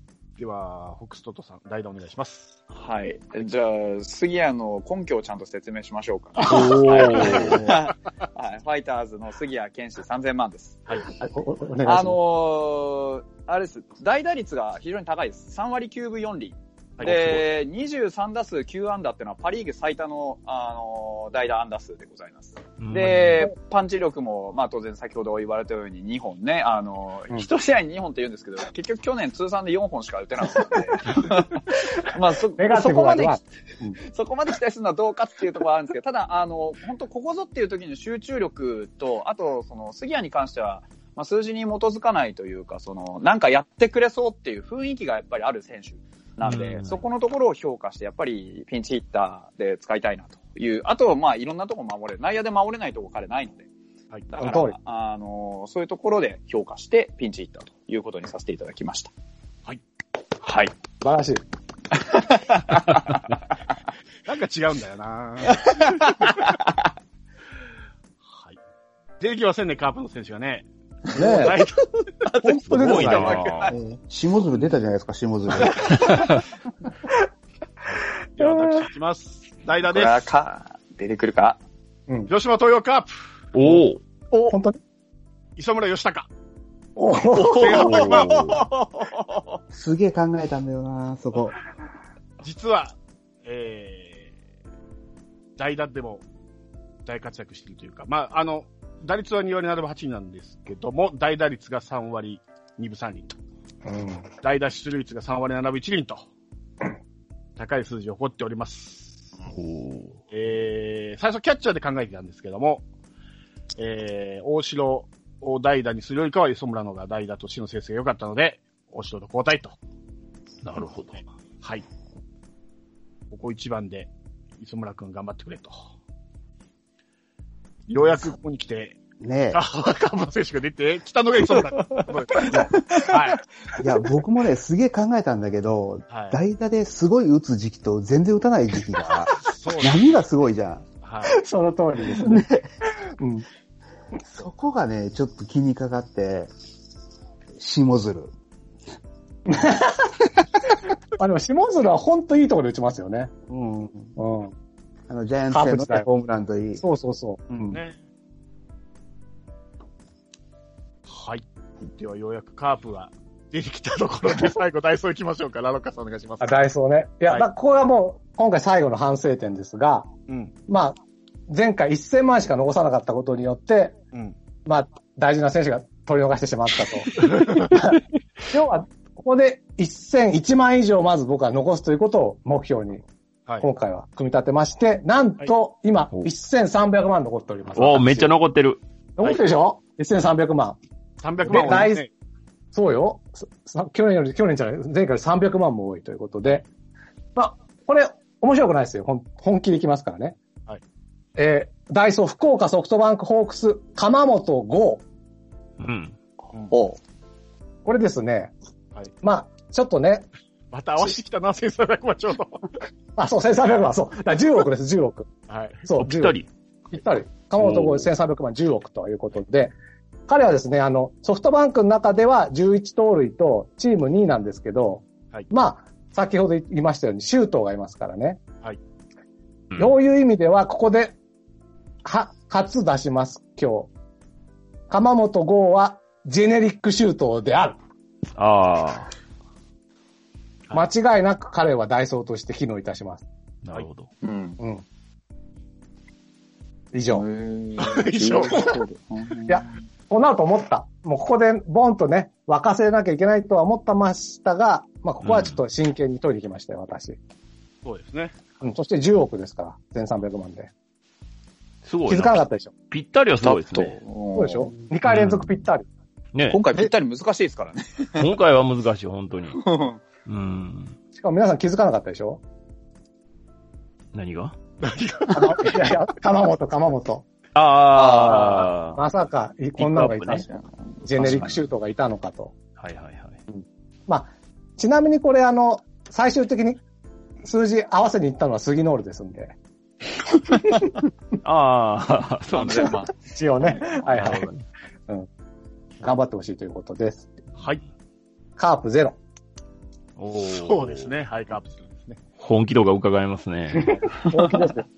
では、ホクストとさん、代打お願いします。な。はい。じゃあ、杉谷の根拠をちゃんと説明しましょうか。おー。はい、ファイターズの杉谷健士3000万です。はい。おおお願いします。あの ー、あれです。代打率が非常に高いです。3割9分4厘。で、23打数9安打っていうのはパリーグ最多の、あのー代打安打数でございます。で、パンチ力も、まあ当然先ほど言われたように2本ね、あのー、うん1試合に2本って言うんですけど、結局去年通算で4本しか打てなか ったんで、まあそ、メガそティブこはまでね、まあそこまで期待するのはどうかっていうところはあるんですけど、ただ、あの、本当ここぞっていう時の集中力と、あと、その、杉谷に関しては、まあ、数字に基づかないというか、その、なんかやってくれそうっていう雰囲気がやっぱりある選手なんで、うんそこのところを評価して、やっぱりピンチヒッターで使いたいなという、あと、まあ、いろんなとこ守れる、内野で守れないとこ彼ないので、はい。だかその通ら、あの、そういうところで評価して、ピンチヒッターということにさせていただきました。はい。はい。素晴らしい。なんか違うんだよなはい。出てきませんね、カープの選手がね。ね代打え、本当す出ごていこない。な。えー下鶴出たじゃないですか、下鶴。では、私行きます。代打こでれはす。か、出てくるかうん。広島東洋カープ、おー。本当に磯村義孝。おすげえ考えたんだよな、そこ。実は、えー、代打でも大活躍しているというか、まあ、あの、打率は2割7分8なんですけども、代打率が3割2分3厘と、うん。代打出塁率が3割7分1厘と、高い数字を誇っております。えー、最初キャッチャーで考えてたんですけども、えー、大城を代打にするよりかは磯村の方が代打としての成績が良かったので、大城と交代と。なるほど。はい。ここ一番で、磯村くん頑張ってくれと。ようやくここに来て、ねあ、カン選手が出て、北野がいそうだ。はい。え。いや、僕もね、すげえ考えたんだけど、はい。代打ですごい打つ時期と全然打たない時期 が、そうね。波がすごいじゃん。はい。 その通りですね。うん。そこがね、ちょっと気にかかって、下鶴。あ、でも、下鶴は本当いいところで打ちますよね。うん。うん。あの、ジャイアンツ戦カーブの時代ねホームランといい。そうそうそう。うん。ねはい。では、ようやくカープが出てきたところ で、最後、ダイソー行きましょうか。ラロッカさんお願いしますあ、。ダイソーね。いや、はいまあ、これはもう、今回最後の反省点ですが、うん。まあ、前回1000万しか残さなかったことによって、うん。まあ、大事な選手が取り逃してしまったと。要は、ここで1000、1万以上まず僕は残すということを目標に、はい。今回は組み立てまして、なんと、今、お1300万残っております。おーめっちゃ残ってる。残ってるでしょ ?1300 万。 300万ではダイねそうよ。ささ去年より、去年じゃない、前回より300万も多いということで。まあ、これ、面白くないですよ。ほん本気でいきますからね。はい。えーダイソー、福岡ソフトバンクホークス、鎌本剛。うん。おうこれですね。はいまあ、ちょっとね、また合わせてきたな、1300万ちょう ど。あ、そう、1300万、そう。だから10億です、10億。はい。そう、ぴっ10た億。り。ぴったり。鎌本剛おー1300万、10億ということで、彼はですね、あの、ソフトバンクの中では11盗塁とチーム2位なんですけど、はいまあ、先ほど言いましたように、周東がいますからね。うんどういう意味では、ここで、は、初出します、今日。鎌本剛は、ジェネリック周東である。あ間違いなく彼はダイソーとして機能いたします。あ。なるほど。うん。うん。以上。以上いや、こうなると思った。もうここでボンとね、沸かせなきゃいけないとは思ってましたが、まあここはちょっと真剣に取りに来ましたよ、私。そうですね。うん、そして10億ですから、1300万で。すごい気な。づかなかったでしょ。ぴったりはすだごといですね。そうでしょ ?2 回連続ぴったり。ね今回ぴったり難しいですからね。今回は難しい、本 当に。うん。しかも皆さん気づかなかったでしょ何があのいやいや、鎌本、鎌本。ああ。まさか、いこんなのがいた、ピッジェネリックシュートがいたのかと。はいはいはい。ちなみにこれあの、最終的に数字合わせにいったのは杉ノールですんで。 ああ、そうなんだ。 300万。一応ね。はいなはるほ。いどね頑張ってほしいということです。はい。カープゼロ。おーそうです。ね。はい、カープさんですね。本気度が伺えます ね。大きいですね